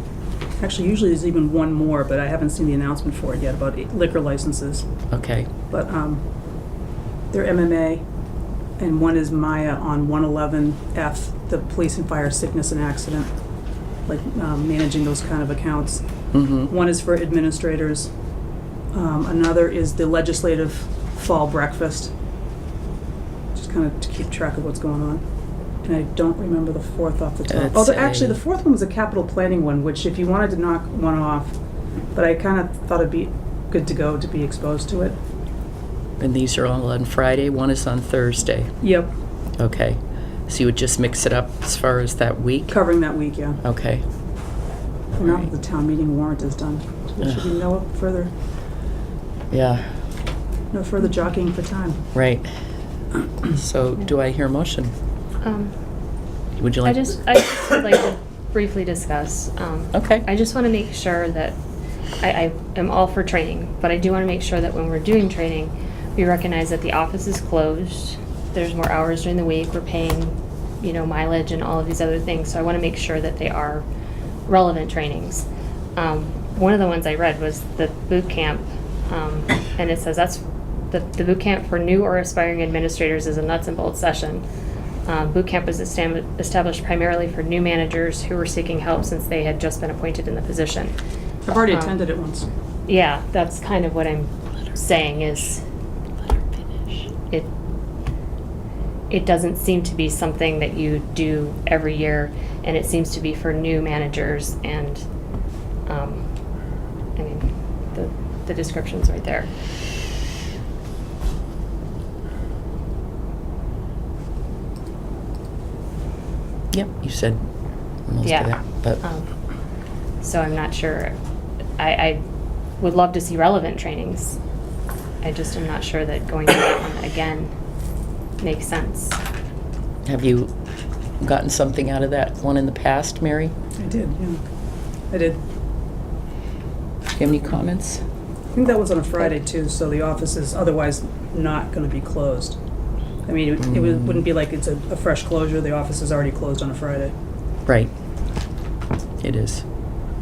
Actually, usually there's even one more, but I haven't seen the announcement for it yet about liquor licenses. Okay, But um, they're MMA, and one is Maya on 111F, the police and fire sickness and accident, like um, managing those kind of accounts. mm-hmm, One is for administrators. Um, Another is the legislative fall breakfast, just kind of to keep track of what's going on. And I don't remember the fourth off the top. That's Although, actually, a- the fourth one was a capital planning one, which if you wanted to knock one off, but I kind of thought it'd be good to go to be exposed to it. and these are all on Friday, one is on Thursday. Yep, Okay, so you would just mix it up as far as that week? covering that week, yeah. Okay, And Now that the town meeting warrant is done, so there should be no further, yeah, no further jockeying for time. right. So do I hear a motion? Um, Would you I like? just, I just would like to briefly discuss. um, Okay. I just want to make sure that, I, I am all for training, but I do want to make sure that when we're doing training, we recognize that the office is closed, there's more hours during the week, we're paying, you know, mileage and all of these other things, so I want to make sure that they are relevant trainings. Um, One of the ones I read was the boot camp, um, and it says that's, the, the boot camp for new or aspiring administrators is a nuts and bolts session. Um, Boot camp was estam- established primarily for new managers who were seeking help since they had just been appointed in the position. I've already Um, attended it once. Yeah, that's kind of what I'm saying is it it doesn't seem to be something that you do every year, and it seems to be for new managers and um, I mean the the description's right there. Yep, you said most of Yeah. that, but, Um, So I'm not sure, I, I would love to see relevant trainings. I just am not sure that going to that one again makes sense. have you gotten something out of that one in the past, Mary? I did, yeah. I did. Do you have any comments? I think that was on a Friday too, so the office is otherwise not gonna be closed. I mean, it would- it would- wouldn't be like it's a, a fresh closure, the office is already closed on a Friday. Right. It is.